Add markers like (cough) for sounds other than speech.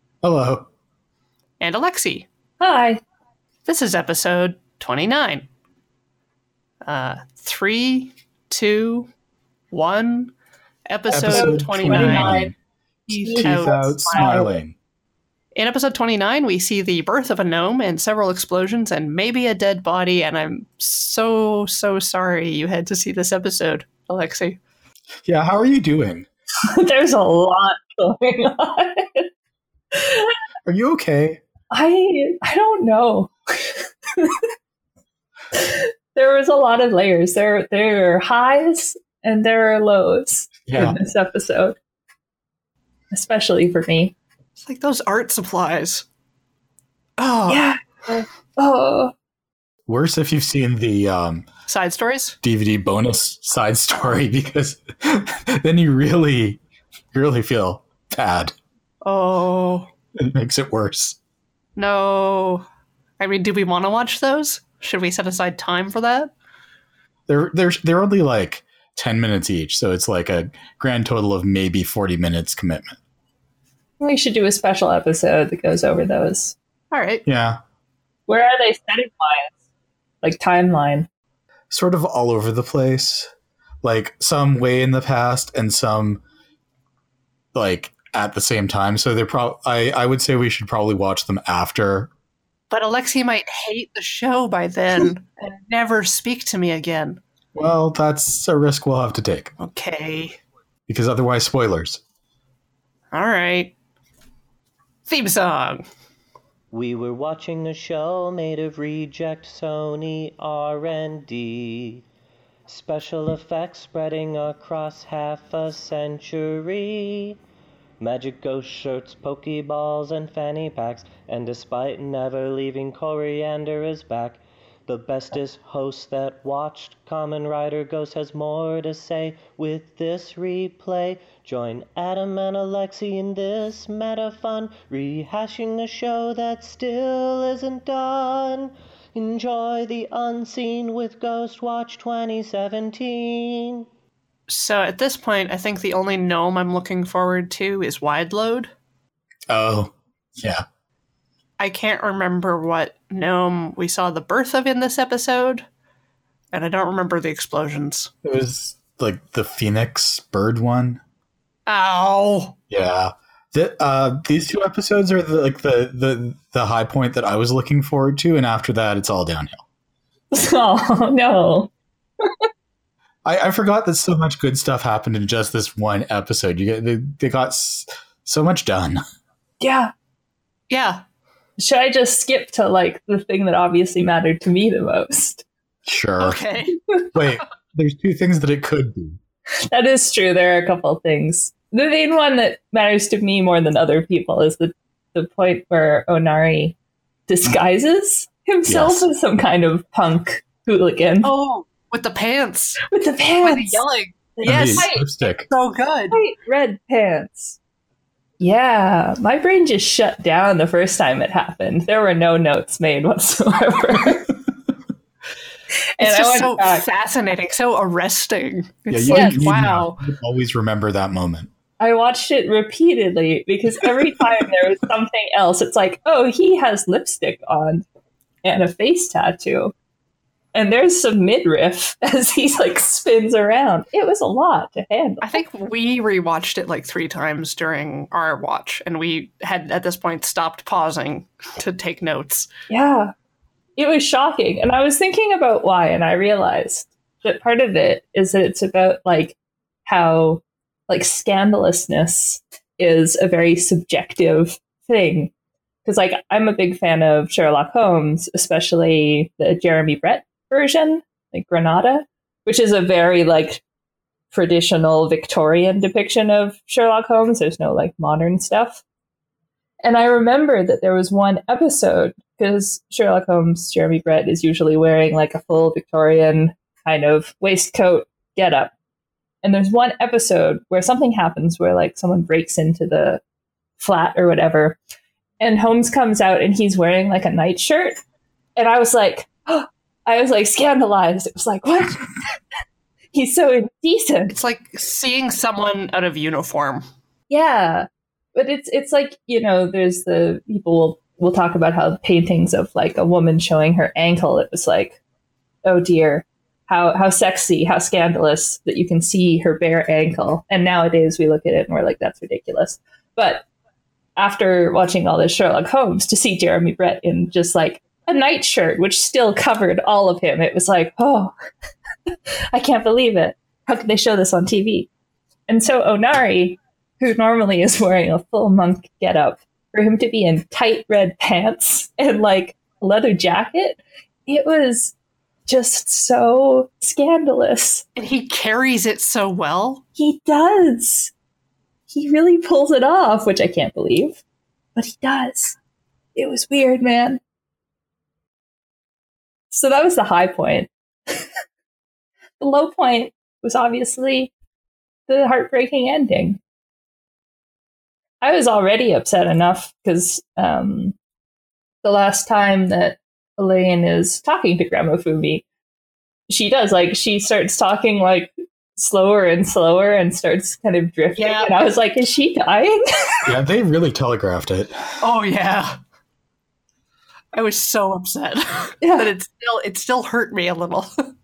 Hello. and Alexi. Hi. (laughs) This is episode 29. Uh, three, two, one, episode, 29. 29. Teeth Teeth out. out, smiling. In episode 29, we see the birth of a gnome and several explosions and maybe a dead body. And I'm so, so sorry you had to see this episode, Alexi. Yeah, how are you doing? There's a lot going on. Are you okay? I I don't know. (laughs) there was a lot of layers. There there are highs and there are lows in this episode. Especially for me. It's like those art supplies. Oh, Yeah. Oh. Worse if you've seen the um, side stories? DVD bonus side (laughs) story because (laughs) then you really, you really feel bad. Oh, It makes it worse. no. I mean, do we want to watch those? Should we set aside time for that? They're they're they're only like ten minutes each, so it's like a grand total of maybe forty minutes commitment. We should do a special episode that goes over those. All right. Yeah, Where are they setting wise? Like timeline. (laughs) sort of all over the place, like some way in the past and some like at the same time. So they're probably. I I would say we should probably watch them after But Alexi might hate the show by then and never speak to me again. Well, that's a risk we'll have to take Okay. because otherwise, spoilers. All right. Theme song. We were watching a show made of reject Sony R&D. Special effects spreading across half a century. Magic ghost shirts, pokeballs, and fanny packs. And despite never leaving, Coriander is back. The bestest host that watched Common Rider Ghost has more to say with this replay. Join Adam and Alexi in this meta fun, rehashing a show that still isn't done. Enjoy the unseen with Ghost Watch 2017. So at this point, I think the only gnome I'm looking forward to is Wide Load. Oh, yeah. I can't remember what gnome we saw the birth of in this episode, and I don't remember the explosions. It was like the Phoenix bird one. Ow! Yeah. The, uh, these two episodes are the, like the, the the high point that I was looking forward to, and after that, it's all downhill. Oh no. I, I forgot that so much good stuff happened in just this one episode. You get they, they got s- so much done. Yeah. Yeah, Should I just skip to like the thing that obviously mattered to me the most? Sure. okay. (laughs) Wait, there's two things that it could be. That is true. There are a couple of things. The main one that matters to me more than other people is the the point where Onari disguises himself Yes. as some kind of punk hooligan Oh, with the pants, with the with the pants, yelling. And Yes, the I- lipstick. so good. bright red pants. Yeah, my brain just shut down the first time it happened. There were no notes made whatsoever. and It's I just went so back. fascinating, so arresting. It's you like, can- you wow. can Always remember that moment. I watched it repeatedly because every time there was something else, it's like, oh, he has lipstick on and a face tattoo. And there's some midriff (laughs) as he like spins around. It was a lot to handle. I think we rewatched it like three times during our watch, and we had at this point stopped pausing (laughs) to take notes. Yeah. It was shocking. And I was thinking about why, and I realized that part of it is that it's about like how like scandalousness is a very subjective thing. Because like I'm a big fan of Sherlock Holmes, especially the Jeremy Brett version, like Granada, which is a very like traditional Victorian depiction of Sherlock Holmes. There's no like modern stuff. And I remember that there was one episode because Sherlock Holmes, Jeremy Brett is usually wearing like a full Victorian kind of waistcoat getup. And there's one episode where something happens where like someone breaks into the flat or whatever, and Holmes comes out and he's wearing like a nightshirt, and I was like, (gasps) I was like scandalized. It was like, what? (laughs) He's so indecent. It's like seeing someone out of uniform. Yeah, but it's it's like you know, there's the people will will talk about how paintings of like a woman showing her ankle. It was like, oh dear, how how sexy, how scandalous that you can see her bare ankle. And nowadays we look at it and we're like, that's ridiculous. But after watching all this Sherlock Holmes, to see Jeremy Brett in just like a nightshirt, which still covered all of him, it was like, oh, (laughs) I can't believe it. How could they show this on TV? And so Onari, who normally is wearing a full monk getup, for him to be in tight red pants and like a leather jacket, it was just so scandalous. And he carries it so well. He does. He really pulls it off, which I can't believe, but he does. It was weird, man. So that was the high point. (laughs) the low point was obviously the heartbreaking ending. I was already upset enough because um, the last time that Elaine is talking to Grandma Fumi, she does like she starts talking like slower and slower and starts kind of drifting. Yeah. And I was like, is she dying? Yeah, they really telegraphed it. Oh yeah. I was so upset. (laughs) Yeah. but it still it still hurt me a little.